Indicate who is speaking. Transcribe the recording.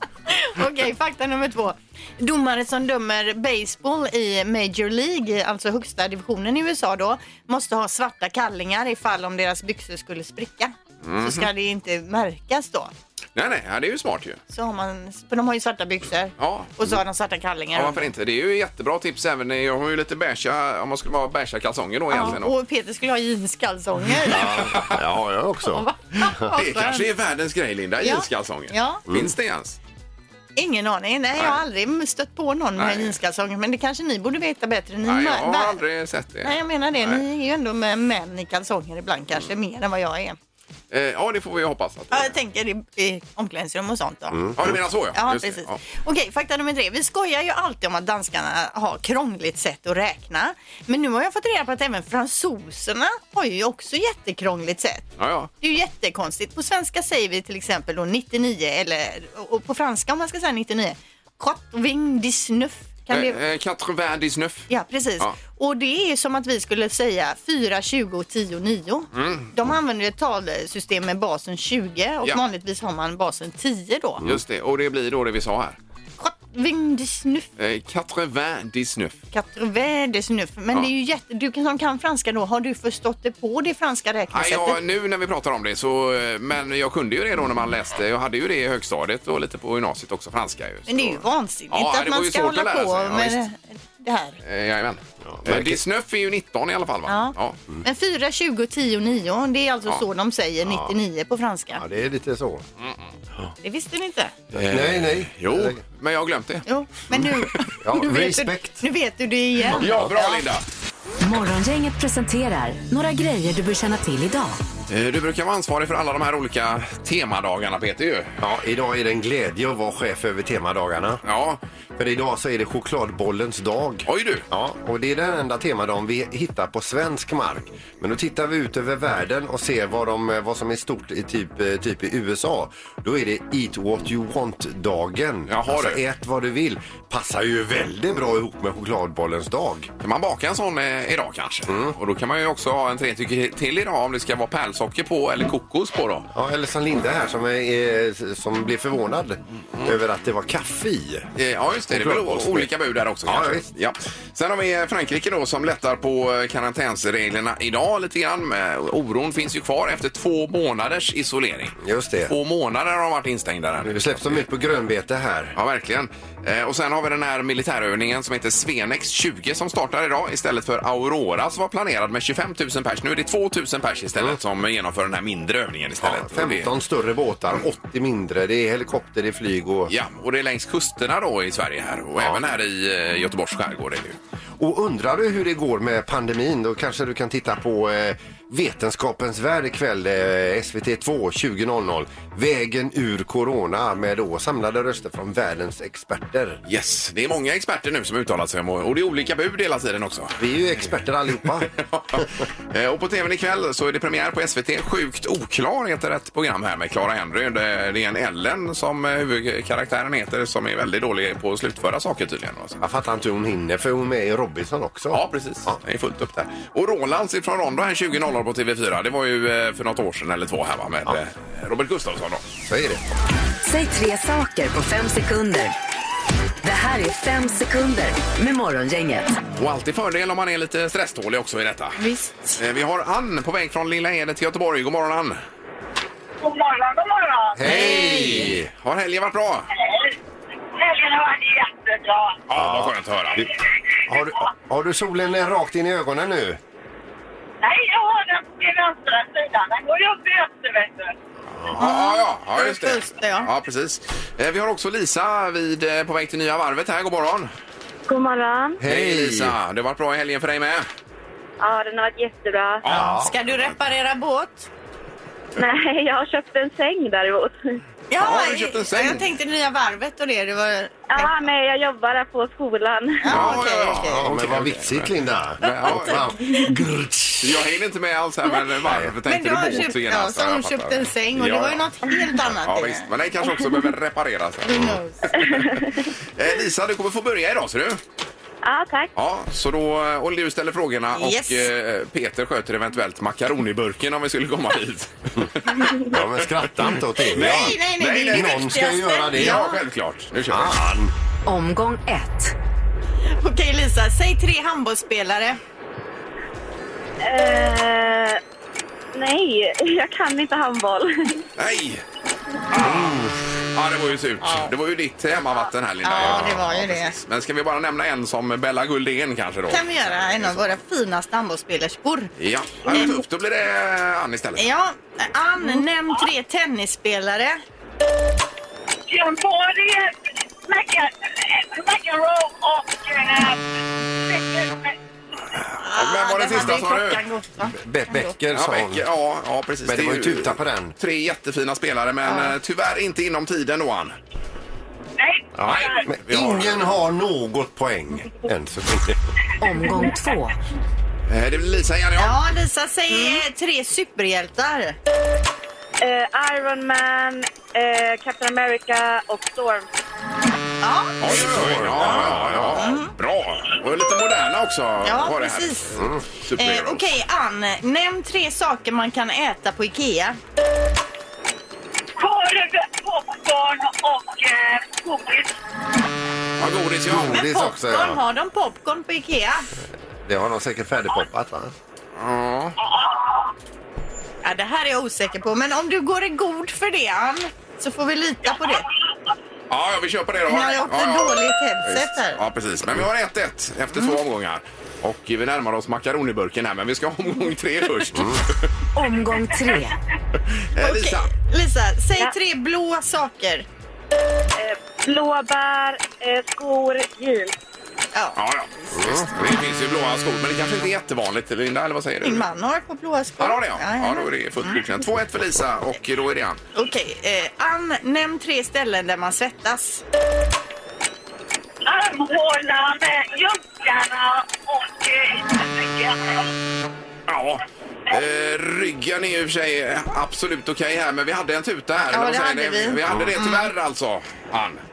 Speaker 1: Okej, fakta nummer två. Domare som dömer baseball i Major League, alltså högsta divisionen i USA då, måste ha svarta kallingar ifall om deras byxor skulle spricka.
Speaker 2: Mhm.
Speaker 1: Så ska det inte märkas då.
Speaker 2: Nej, nej, ja, det är ju smart ju.
Speaker 1: Så har man, för de har ju svarta byxor
Speaker 2: Ja.
Speaker 1: och så har de svarta kallingar.
Speaker 2: Ja, varför inte? Det är ju jättebra tips även. Jag har ju lite beiga, om man skulle vara beiga kalsonger då
Speaker 1: Ja,
Speaker 2: egentligen. då.
Speaker 1: och Peter skulle ha jeanskalsonger.
Speaker 3: Ja, har jag också.
Speaker 1: Va?
Speaker 2: Det kanske är världens grej Linda,
Speaker 1: Ja.
Speaker 2: jeanskalsonger.
Speaker 1: Ja. Mm.
Speaker 2: Finns det ens?
Speaker 1: Ingen aning. Nej, jag har aldrig stött på någon med
Speaker 2: Nej.
Speaker 1: jeanskalsonger. Men det kanske ni borde veta bättre. Ni
Speaker 2: Nej, jag
Speaker 1: mö-
Speaker 2: har
Speaker 1: vär-
Speaker 2: aldrig sett det.
Speaker 1: Nej, jag menar det.
Speaker 2: Nej. Mm.
Speaker 1: Ni är ju ändå med män i kalsonger ibland kanske, mer än vad jag är.
Speaker 2: Eh, ja, det får vi ju hoppas att det
Speaker 1: Ja,
Speaker 2: är.
Speaker 1: jag tänker i, i omklädningsrum och sånt då.
Speaker 2: Ja, du menar så ja.
Speaker 1: Ja,
Speaker 2: Mm. Just det,
Speaker 1: precis.
Speaker 2: ja.
Speaker 1: Okej, fakta nummer tre. Vi skojar ju alltid om att danskarna har krångligt sätt att räkna. Men nu har jag fått reda på att även fransoserna har ju också jättekrångligt sätt.
Speaker 2: Ja, ja.
Speaker 1: Det är ju jättekonstigt. På svenska säger vi till exempel då 99 eller och på franska om man ska säga 99. Quatre-vingt dix-neuf. Kan
Speaker 2: Eh,
Speaker 1: det...
Speaker 2: eh, 80 dix-neuf.
Speaker 1: Ja, precis.
Speaker 2: Ja.
Speaker 1: Och det är som att vi skulle säga 4, 20 och 10, 9. De använder ju ett talsystem med basen 20 och
Speaker 2: Mm. Ja.
Speaker 1: vanligtvis har man basen 10 då.
Speaker 2: Just det, och det blir då det vi sa här.
Speaker 1: Quatre-vingt dix-neuf.
Speaker 2: Eh, 80 dix-neuf.
Speaker 1: Quatre-vingt dix-neuf. Men
Speaker 2: Ja.
Speaker 1: det är ju jätte... Du som kan franska då, har du förstått det på det franska
Speaker 2: Nej,
Speaker 1: räknesättet?
Speaker 2: jag, nu när vi pratar om det så, eh, men jag kunde ju det då när man läste. Jag hade ju det i högstadiet och lite på gymnasiet också, franska ju.
Speaker 1: Men det är ju
Speaker 2: Så-
Speaker 1: vansinnigt
Speaker 2: Ja,
Speaker 1: att
Speaker 2: det var
Speaker 1: man
Speaker 2: ju
Speaker 1: ska
Speaker 2: svårt att
Speaker 1: hålla
Speaker 2: lära
Speaker 1: på
Speaker 2: sig. Ja,
Speaker 1: med
Speaker 2: visst.
Speaker 1: det här.
Speaker 2: Eh, Jajamän. Ja, eh,
Speaker 3: verkligen.
Speaker 2: Disneuf är ju 19 i alla fall va?
Speaker 1: Ja. Men 4, 20, 10, 9, det är alltså
Speaker 2: Ja.
Speaker 1: så de säger 99 på franska.
Speaker 3: Ja, det är lite så.
Speaker 1: Det visste ni inte.
Speaker 3: Nej, nej.
Speaker 2: Eh, Jo, men jag har glömt det.
Speaker 1: Jo, men nu,
Speaker 3: Ja,
Speaker 1: nu, vet, du,
Speaker 3: respekt.
Speaker 1: nu vet du det igen.
Speaker 2: Ja, bra Linda!
Speaker 4: Morgongänget presenterar några grejer du bör känna till idag.
Speaker 2: Eh, Du brukar vara ansvarig för alla de här olika temadagarna Peter ju.
Speaker 3: Ja, idag är det en glädje att vara chef över temadagarna.
Speaker 2: Ja,
Speaker 3: För idag så är det chokladbollens dag.
Speaker 2: Oj du!
Speaker 3: Ja, och det är den enda temadagen vi hittar på svensk mark. Men då tittar vi ut över världen och ser vad, de, eh, vad som är stort i typ, eh, typ i USA. Då är det Eat What You Want-dagen.
Speaker 2: Jaha,
Speaker 3: Alltså
Speaker 2: du.
Speaker 3: ät vad du vill. Passar ju väldigt bra ihop med chokladbollens dag.
Speaker 2: Kan man baka en sån eh, idag kanske?
Speaker 3: Mm.
Speaker 2: Och då kan man ju också ha en tre tycker till idag om det ska vara pärlsocker på eller kokos på då.
Speaker 3: Ja, eller som Linda här som, är, eh, som blev förvånad över att det var kaffe i.
Speaker 2: Eh, Ja, just det. Det är väl o- olika bud där också.
Speaker 3: Ja,
Speaker 2: kanske.
Speaker 3: visst.
Speaker 2: Ja. Sen har vi eh, Frankrike då som lättar på eh, karantänsreglerna idag lite grann. Eh, Oron finns ju kvar efter två månaders isolering.
Speaker 3: Just det.
Speaker 2: Två månader har de varit instängda där.
Speaker 3: Nu släpps de ut på grönbete här.
Speaker 2: Ja, verkligen. Eh, och sen har vi den här militärövningen som heter Svenex 20 som startar idag istället för Aurora som var planerad med 25 000 pers. Nu är det 2 000 pers istället som genomför den här mindre övningen istället.
Speaker 3: Ja,
Speaker 2: Och det-
Speaker 3: 15 större båtar, 80 mindre. Det är helikopter, det är flyg och...
Speaker 2: Ja, och det är längs kusterna då i Sverige här och även här i eh, Göteborgs skärgård. Är det ju.
Speaker 3: Och undrar du hur det går med pandemin då kanske du kan titta på eh, Vetenskapens värld ikväll eh, SVT2 20.00 Vägen ur corona med då samlade röster från världens experter.
Speaker 2: Yes, det är många experter nu som uttalar sig om och det är olika bud hela tiden också.
Speaker 3: Vi är ju experter allihopa.
Speaker 2: Eh, och på tvn ikväll så är det premiär på SVT. Sjukt oklar heter ett program här med Clara Henry. Det det är en Ellen som eh, huvudkaraktären heter som är väldigt dålig på att slutföra saker tydligen. Alltså.
Speaker 3: Jag fattar inte hur hon hinner för hon är med i Robinson också.
Speaker 2: Ja, precis.
Speaker 3: Ja.
Speaker 2: Det är fullt upp där. Och Rolands ifrån Rondo här 20.00 på TV4. Det var ju eh, för något år sedan eller två här va, med eh, Robert Gustafsson då.
Speaker 3: Så är det.
Speaker 4: Säg tre saker på fem sekunder. Det här är fem sekunder med Morgongänget.
Speaker 2: Och alltid fördel om man är lite stresstålig också i detta.
Speaker 1: Visst.
Speaker 2: Eh, Vi har Ann på väg från Lilla Edet till Göteborg. God morgon Ann!
Speaker 5: God morgon, god morgon!
Speaker 3: Hej!
Speaker 2: Har helgen varit bra?
Speaker 5: Helgen har varit jättebra.
Speaker 2: Ja, vad skönt att höra.
Speaker 3: Har du, har du solen rakt in i ögonen nu?
Speaker 5: Nej, jag har den på min vänstra sida. Den går ju upp i öster, vet du.
Speaker 2: Ja, ja, ja, just det.
Speaker 1: Just det, ja.
Speaker 2: precis. Eh, Vi har också Lisa vid, eh, på väg till Nya Varvet här. God morgon!
Speaker 6: God morgon.
Speaker 2: Lisa! Det har varit bra i helgen för dig med.
Speaker 6: Ja, den har varit jättebra.
Speaker 3: Ja.
Speaker 1: Ska du reparera båt?
Speaker 6: Nej, jag har köpt en säng däremot.
Speaker 1: Ja,
Speaker 2: har du köpt en säng?
Speaker 1: Jag tänkte nya varvet och det. det var...
Speaker 6: Ja, nej, jag jobbar här på skolan.
Speaker 1: Ja, okej,
Speaker 2: ja, ja.
Speaker 1: okej.
Speaker 3: Ja, men
Speaker 2: Okej,
Speaker 3: vad
Speaker 2: okej.
Speaker 3: vitsigt Linda.
Speaker 2: Ja, ja.
Speaker 3: Grrts.
Speaker 2: Jag hänger inte med alls här, men varför
Speaker 1: Men
Speaker 2: tänkte
Speaker 1: du
Speaker 2: du
Speaker 1: har
Speaker 2: båt
Speaker 1: köpt, ja,
Speaker 2: genast?
Speaker 1: så hon
Speaker 2: jag fattar.
Speaker 1: köpte en säng och
Speaker 2: Ja,
Speaker 1: det var ju
Speaker 2: ja.
Speaker 1: något Mm. helt annat.
Speaker 2: Ja,
Speaker 1: i det.
Speaker 2: visst. Men den kanske också behöver repareras.
Speaker 1: Who knows?
Speaker 2: Eh, Lisa, du kommer få börja idag, ser du.
Speaker 6: Ja, tack.
Speaker 2: Ja, så då, och du ställer frågorna
Speaker 1: Yes.
Speaker 2: och eh, Peter sköter eventuellt makaroniburken om vi skulle komma dit.
Speaker 3: Ja, men skratta inte åt det.
Speaker 1: Nej, nej, nej,
Speaker 2: Nej,
Speaker 1: det är det
Speaker 3: Någon ska
Speaker 1: viktigaste.
Speaker 3: ju göra det.
Speaker 2: Ja, självklart. Nu
Speaker 1: Ah.
Speaker 2: kör vi.
Speaker 3: Fan.
Speaker 4: Omgång ett.
Speaker 1: Okej Lisa, säg tre handbollsspelare.
Speaker 6: Eh, nej, jag kan inte handboll.
Speaker 2: Nej! Ah. Ja, det var ju surt. Det var ju ditt hemmavatten här, Linda.
Speaker 1: Ja, Ah, det var ju det.
Speaker 2: Men ska vi bara nämna en som Bella Guldén kanske då?
Speaker 1: Kan vi göra en av våra finaste handbollsspelerskor.
Speaker 2: Ja, ja det var tufft. Då blir det Ann istället.
Speaker 1: Ja, Ann, nämn tre tennisspelare.
Speaker 5: Jim Fordy, McEnroe och... eh,
Speaker 2: men var det
Speaker 1: Ah, där
Speaker 2: sista
Speaker 1: hade ju
Speaker 2: sa du?
Speaker 1: klockan gått, va?
Speaker 3: Be- Becker
Speaker 2: Ja,
Speaker 3: sa hon.
Speaker 2: Becker, ja, ja, precis.
Speaker 3: Men det
Speaker 2: är
Speaker 3: var ju tuta på den.
Speaker 2: Tre jättefina spelare, men eh, tyvärr inte inom tiden då, Ann.
Speaker 5: Nej,
Speaker 2: Nej,
Speaker 3: Men
Speaker 2: vi har-
Speaker 3: ingen har något poäng än så länge.
Speaker 4: Omgång två.
Speaker 2: Eh, Det blir Lisa igen, ja.
Speaker 1: Ja, Lisa, säg eh, tre superhjältar.
Speaker 6: Eh, Iron Man, eh, Captain America och Storm.
Speaker 1: Ja,
Speaker 2: Oj, oj, oj. Ja, ja, ja. Bra! Och lite moderna också.
Speaker 1: Mm. ja
Speaker 2: var det här.
Speaker 1: precis.
Speaker 2: Mm.
Speaker 1: Eh,
Speaker 2: Superheroes.
Speaker 1: Okej, Ann, nämn tre saker man kan äta på Ikea.
Speaker 5: korv, popcorn och eh, godis.
Speaker 2: Ja, godis, ja.
Speaker 3: Men- Det är
Speaker 1: Men
Speaker 3: så
Speaker 1: popcorn,
Speaker 3: också, ja.
Speaker 1: har de popcorn på Ikea?
Speaker 3: Det har de säkert färdigpoppat va?
Speaker 2: Ja.
Speaker 1: Ja, det här är jag osäker på, men om du går i god för det, Ann, så får vi lita på det.
Speaker 2: Ja, ja, vi köper det då.
Speaker 1: Nu har jag
Speaker 2: ja,
Speaker 1: haft ett dåligt headset här. Mm.
Speaker 2: Ja, precis. Men vi har 1-1 efter två omgångar. Och vi närmar oss makaroniburken här, men vi ska ha omgång tre först.
Speaker 1: Mm.
Speaker 4: Omgång tre.
Speaker 2: Eh,
Speaker 1: Okej,
Speaker 2: Lisa,
Speaker 1: Lisa, säg
Speaker 6: Ja.
Speaker 1: tre blåa saker.
Speaker 6: Eh, blåbär, eh, skor, jeans.
Speaker 1: Ja.
Speaker 2: Ja, ja. Visst. Det finns ju blåa skor, men det kanske inte är jättevanligt. Linda, eller vad säger du?
Speaker 1: Min man har ett par blåa skor.
Speaker 2: Ja, det har det, ja. ja,
Speaker 1: ja.
Speaker 2: då är det fullt godkänt. 2-1 för Lisa och då är det han.
Speaker 1: Okej, eh, Ann, nämn tre ställen där man svettas.
Speaker 5: samordna med juggarna och eh, juggarna.
Speaker 2: Ja. Eh, ryggen är ju i och för sig eh, absolut okej här, men vi hade en tuta här.
Speaker 1: Ja,
Speaker 2: eller vad
Speaker 1: det
Speaker 2: säger
Speaker 1: hade
Speaker 2: ni?
Speaker 1: vi.
Speaker 2: Vi hade det tyvärr alltså, Ann.